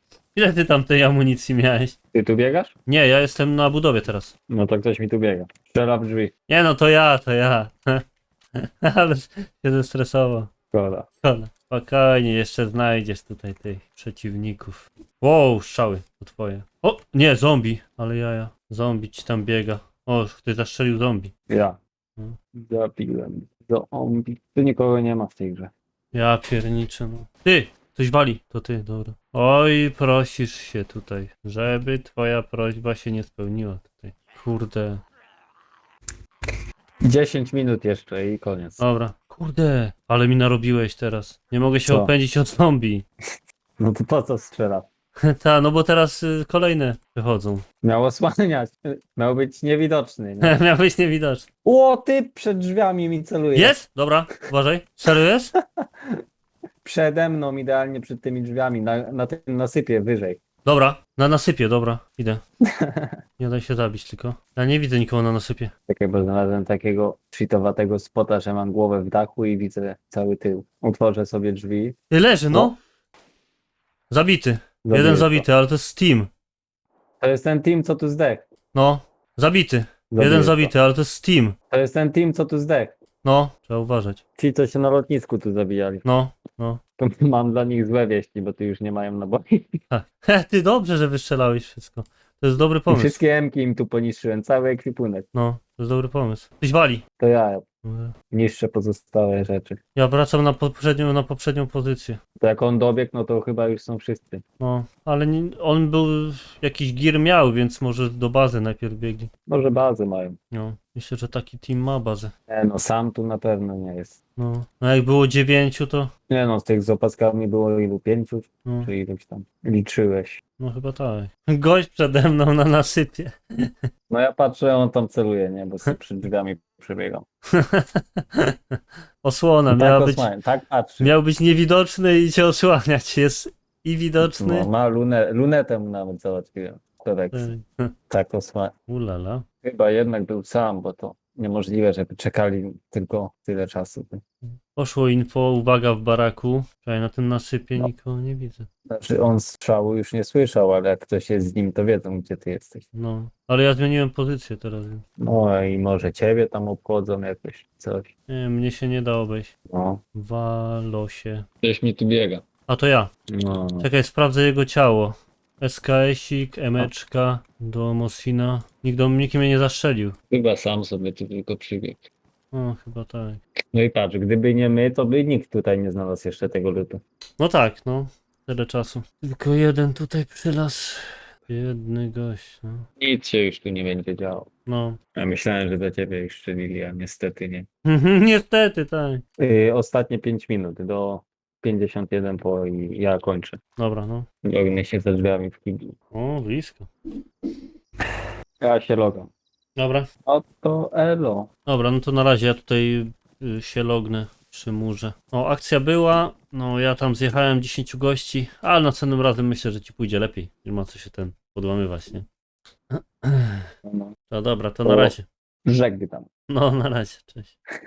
Ile ty tam tej amunicji miałeś? Ty tu biegasz? Nie, ja jestem na budowie teraz. No to ktoś mi tu biega. Strzela w drzwi. Nie no, to ja, to ja. Ale się zestresował. Szkoda. Szkoda. Spokojnie, jeszcze znajdziesz tutaj tych przeciwników. Wow, strzały, to twoje. O, nie, zombie, ale jaja. Zombie ci tam biega. O, ty zastrzelił zombie. Ja. Hmm. Zabiłem. Zombie. Tu nikogo nie ma w tej grze. Ja pierniczę, no. Ty, ktoś wali. To ty, dobra. Oj, prosisz się tutaj, żeby twoja prośba się nie spełniła tutaj. Kurde. 10 minut jeszcze i koniec. Dobra. Kurde, ale mi narobiłeś teraz. Nie mogę się Co? opędzić od zombie. No to po co strzela? Ta, no bo teraz y, kolejne wychodzą. Miał osłaniać. Miał być niewidoczny. Nie? Miał być niewidoczny. O, ty przed drzwiami mi celuje. Jest? Dobra, uważaj. Serio jest? Przede mną, idealnie przed tymi drzwiami, na, na tym nasypie wyżej. Dobra, na nasypie, dobra, idę. Nie daj się zabić tylko. Ja nie widzę nikogo na nasypie. Czekaj, bo znalazłem takiego cheatowatego spota, że mam głowę w dachu i widzę cały tył. Otworzę sobie drzwi. Ty, Leży. No. Zabity. Zabiję Jeden to. zabity, ale to jest team. To jest ten team, co tu zdech. No, zabity. Zabiję Jeden to. zabity, ale to jest team. To jest ten team, co tu zdech. No, trzeba uważać. Ci, co się na lotnisku tu zabijali. No, no. To mam dla nich złe wieści, bo tu już nie mają naboi. He, ty dobrze, że wystrzelałeś wszystko. To jest dobry pomysł. Wszystkie emki im tu poniszczyłem, cały ekwipunek. No, to jest dobry pomysł. Ktoś wali. To ja niszczę pozostałe rzeczy. Ja wracam na poprzednią, na poprzednią pozycję. To jak on dobiegł, no to chyba już są wszyscy. No, ale nie, on był, jakiś gir miał, więc może do bazy najpierw biegli. Może bazę mają. No, myślę, że taki team ma bazę. Nie no, sam tu na pewno nie jest. No, no jak było dziewięciu, to Nie no, z tych z opaskami było ilu? Pięciu? no, Czy iluś tam? Liczyłeś. no chyba tak. Gość przede mną na nasypie. No ja patrzę, on tam celuje, nie? Bo sobie przed drzwiami przebiegam. Osłona tak, miała być, osłaniam, tak patrzy. miał być niewidoczny i cię osłaniać. Jest i widoczny. No, ma lunę, lunetę mu nawet załatwiłem. Ej, Tak osłania. Ulala. Chyba jednak był sam, bo to niemożliwe, żeby czekali tylko tyle czasu. Poszło info, uwaga w baraku. Czekaj, na tym nasypie No. nikogo nie widzę. Znaczy on strzału już nie słyszał, ale jak ktoś jest z nim, to wiedzą, gdzie ty jesteś. No, ale ja zmieniłem pozycję teraz. więc- No i może ciebie tam obchodzą jakoś coś. Nie, mnie się nie da obejść. No. Walosie. Ktoś mi tu biega. A to ja. No. Czekaj, sprawdzę jego ciało. SKS-ik, emeczka do Mosina. Nikt do nikt mnie nie zastrzelił. Chyba sam sobie tu tylko przybiegł. O, chyba tak. No i patrz, gdyby nie my, to by nikt tutaj nie znalazł jeszcze tego lutu. No tak, no. Tyle czasu. Tylko jeden tutaj przylas. Biedny gość, no. Nic się już tu nie będzie działo. No. Ja myślałem, że do ciebie już strzelili, a niestety nie. Niestety, tak. Yy, ostatnie 5 minut, do 51 po i ja kończę. Dobra, no. Lognę się za drzwiami w kiblu. O, blisko. Ja się logam. Dobra. Oto elo. Dobra, no to na razie ja tutaj y, się lognę przy murze. O, akcja była. No, ja tam zjechałem 10 gości, ale następnym razem myślę, że ci pójdzie lepiej. Nie ma co się ten podłamywać, nie? No, No dobra, to na razie. Żegdam. No, na razie, cześć.